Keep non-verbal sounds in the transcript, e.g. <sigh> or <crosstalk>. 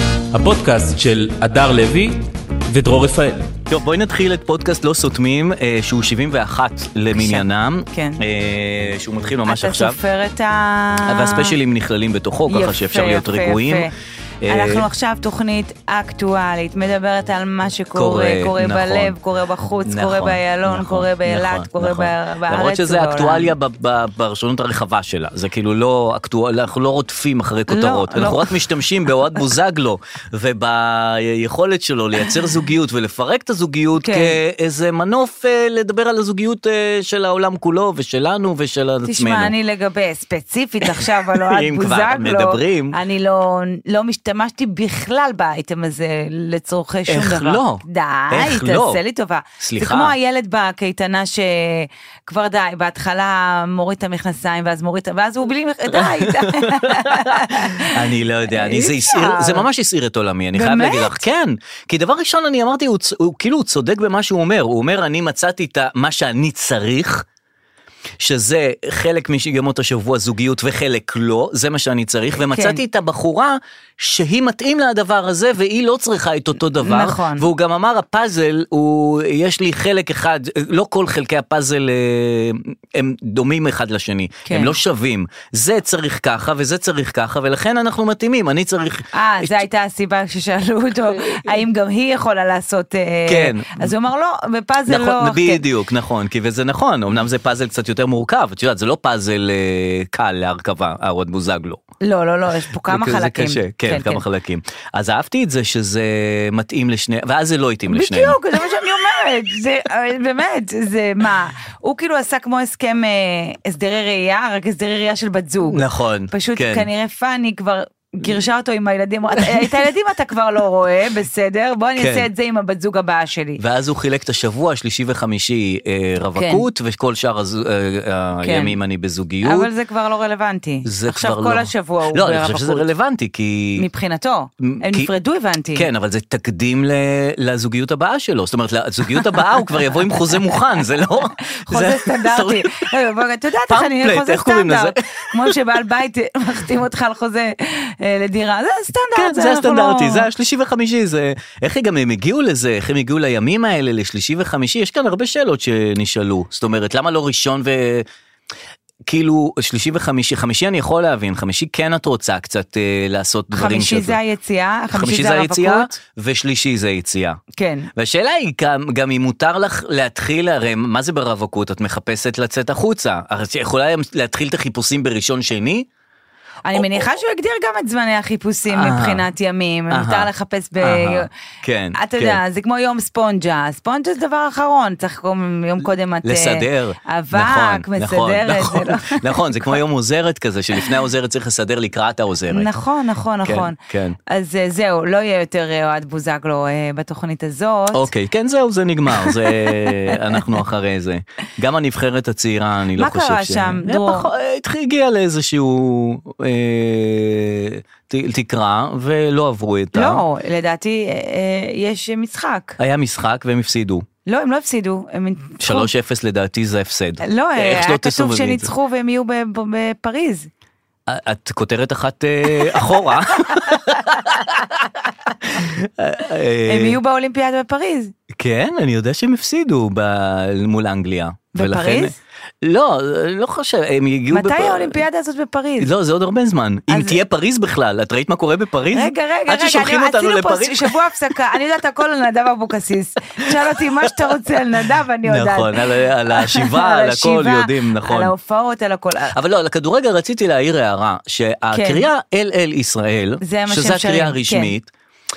הפודקאסט של הדר לוי ודרור רפאל. טוב, בואי נתחיל את פודקאסט לא סותמים, אה, שהוא 71 למניינם. כן. אה, שהוא מתחיל ממש אתה עכשיו. סופר את ה... והספיישלים נכללים בתוכו, ככה יפה, שאפשר להיות יפה, רגועים. יפה. אה, אנחנו עכשיו תוכנית אקטואלית, מדברת על מה שקורה, קורה, קורה נכון. בלב, קורה בחוץ, קורה נכון, באיילון, נכון, קורה נכון, באילת, קורה נכון. בא- בארץ למרות שזה ובעולם. אקטואליה ב- ב- בפרשנות הרחבה שלה, זה כאילו לא אקטואל, אנחנו לא רודפים אחרי כותרות, לא. אנחנו רק משתמשים באוהד בוזגלו וביכולת שלו לייצר זוגיות ולפרק את הזוגיות כן. כאיזה מנוף אה, לדבר על הזוגיות אה, של העולם כולו ושלנו ושל עצמנו. תשמע, אני לגבי ספציפית עכשיו על אוהד <laughs> אם כבר בוזגלו, מדברים. אני לא, לא משתמשתי בכלל באייטם הזה לצורכי שום איך דבר. לא? די, איך תעשה לא? לי טובה. סליחה. זה כמו הילד בקייטנה שכבר די, בהתחלה מוריד את המכנסיים ואז מוריד, את- ואז הוא בלי, מכ- די, די. <laughs> אני לא יודע, אני, אי זה, אפשר. הסעיר, זה ממש הסעיר את עולמי, אני חייב באמת? להגיד לך, כן. כי דבר ראשון, אני אמרתי, הוא, צ- הוא כאילו הוא צודק במה שהוא אומר, הוא אומר, אני מצאתי את ה- מה שאני צריך. שזה חלק משגמות השבוע זוגיות וחלק לא, זה מה שאני צריך, ומצאתי כן. את הבחורה שהיא מתאים לה הדבר הזה והיא לא צריכה את אותו דבר. נכון. והוא גם אמר הפאזל, הוא, יש לי חלק אחד, לא כל חלקי הפאזל אה, הם דומים אחד לשני, כן. הם לא שווים. זה צריך ככה וזה צריך ככה, ולכן אנחנו מתאימים, אני צריך... אה, זו הייתה הסיבה ששאלו אותו, האם גם היא יכולה לעשות... אה, כן. אז הוא אמר לא, בפאזל נכון, לא... כן. בדיוק, נכון, כי וזה נכון, אמנם זה פאזל קצת יותר מורכב, את יודעת, זה לא פאזל אה, קל להרכבה, אהרון בוזגלו. לא, לא, לא, יש פה כמה זה חלקים. קשה, כן, כמה חלקים. אז אהבתי את זה שזה מתאים לשני, ואז זה לא התאים לשניהם. בדיוק, זה מה שאני אומרת, זה אה, באמת, זה מה, הוא כאילו עשה כמו הסכם אה, הסדרי ראייה, רק הסדרי ראייה של בת זוג. נכון, פשוט כן. כנראה פאני כבר גירשה אותו עם הילדים, אה, את הילדים אתה כבר לא רואה, בסדר, בוא אני כן. אעשה את זה עם הבת זוג הבאה שלי. ואז הוא חילק את השבוע, שלישי וחמישי אה, רווקות, וכל שאר הזו- אה, כן. הימים אני בזוגיות. אבל זה כבר לא רלוונטי. זה עכשיו כבר כל לא- השבוע הוא לא, אני חושב שזה ברווקות. רלוונטי, כי... מבחינתו, מ- הם כי- נפרדו הבנתי. כן, אבל זה תקדים ל- לזוגיות הבאה שלו. זאת אומרת, לזוגיות הבאה הוא כבר יבוא עם חוזה מוכן, זה לא... <laughs> חוזה זה- <laughs> סטנדרטי. אה, אבל את יודעת איך אני, פמפלט, חוזה איך קוראים לזה? סטנדרט. כמו שבעל בית <laughs> אה, מחתים אותך על חוזה אה, לדירה, זה כן, הסטנדרט. זה אנחנו הסטנדרטי, לא- זה השלישי וחמישי, זה... איך גם הם הגיעו לזה, איך הם הגיעו לימים האלה, לשלישי וחמישי, יש כאן הרבה שאלות שנשאלו. זאת אומרת, למה לא ראשון ו... כאילו, שלישי וחמישי, חמישי אני יכול להבין, חמישי כן את רוצה קצת אה, לעשות דברים חמישי זה היציאה, חמישי זה היציאה, הרווקות. ושלישי זה היציאה. כן. והשאלה היא גם, גם אם מותר לך להתחיל, הרי מה זה ברווקות? את מחפשת לצאת החוצה. הרי את יכולה להתחיל את החיפושים בראשון שני? אני מניחה שהוא הגדיר גם את זמני החיפושים אהה. מבחינת ימים, אה. אהה. מותר לחפש ב... אהה. כן, אתה יודע, זה כמו יום ספונג'ה, ספונג'ה זה דבר אחרון, צריך קום- יום קודם את... אה, לסדר, אבק, מסדרת, נכון, זה לא... נכון, זה כמו יום עוזרת כזה, שלפני העוזרת צריך לסדר לקראת העוזרת. נכון, נכון, כן, נכון. כן. אז אה, זהו, לא יהיה יותר אה, אוהד בוזגלו אה, בתוכנית הזאת. אוקיי, כן זהו, זה נגמר, זה אנחנו אחרי זה. גם הנבחרת הצעירה, אני לא מה חושב ש... קרה שם, זה דרור? פחות- התחיל- הגיע לאיזשהו אה, ת- תקרה, ולא עברו את ה... לא, לדעתי אה, אה, יש משחק. היה משחק והם הפסידו. לא, הם לא הפסידו, הם 3-0 ניצחו. לדעתי זה הפסד. לא, אה, איך היה שלא תסובבי כתוב את זה. שניצחו והם יהיו ב- ב- בפריז. את כותרת אחת אה, אחורה. הם יהיו באולימפיאד בפריז. אה, כן, אני יודע שהם הפסידו ב- מול אנגליה. בפריז? ולכן- לא, לא חושב, הם הגיעו... מתי בפ- האולימפיאדה הזאת בפריז? לא, זה עוד הרבה זמן. אם אז- תהיה פריז בכלל, את ראית מה קורה בפריז? רגע, רגע, רגע, עד ששולחים אני- אותנו עשינו פה לפריז. שבוע הפסקה, אני יודעת הכל על נדב אבוקסיס. תשאל אותי מה שאתה רוצה על נדב, אני יודעת. נכון, על ה- על השיבה, על הכל, השיבה, יודעים, נכון. על ההופעות, על הכל. אבל לא, על הכדורגל רציתי להעיר הערה, שהקריאה אל אל ישראל, כן. זה מה שזה שהם הקריאה שרים, הרשמית,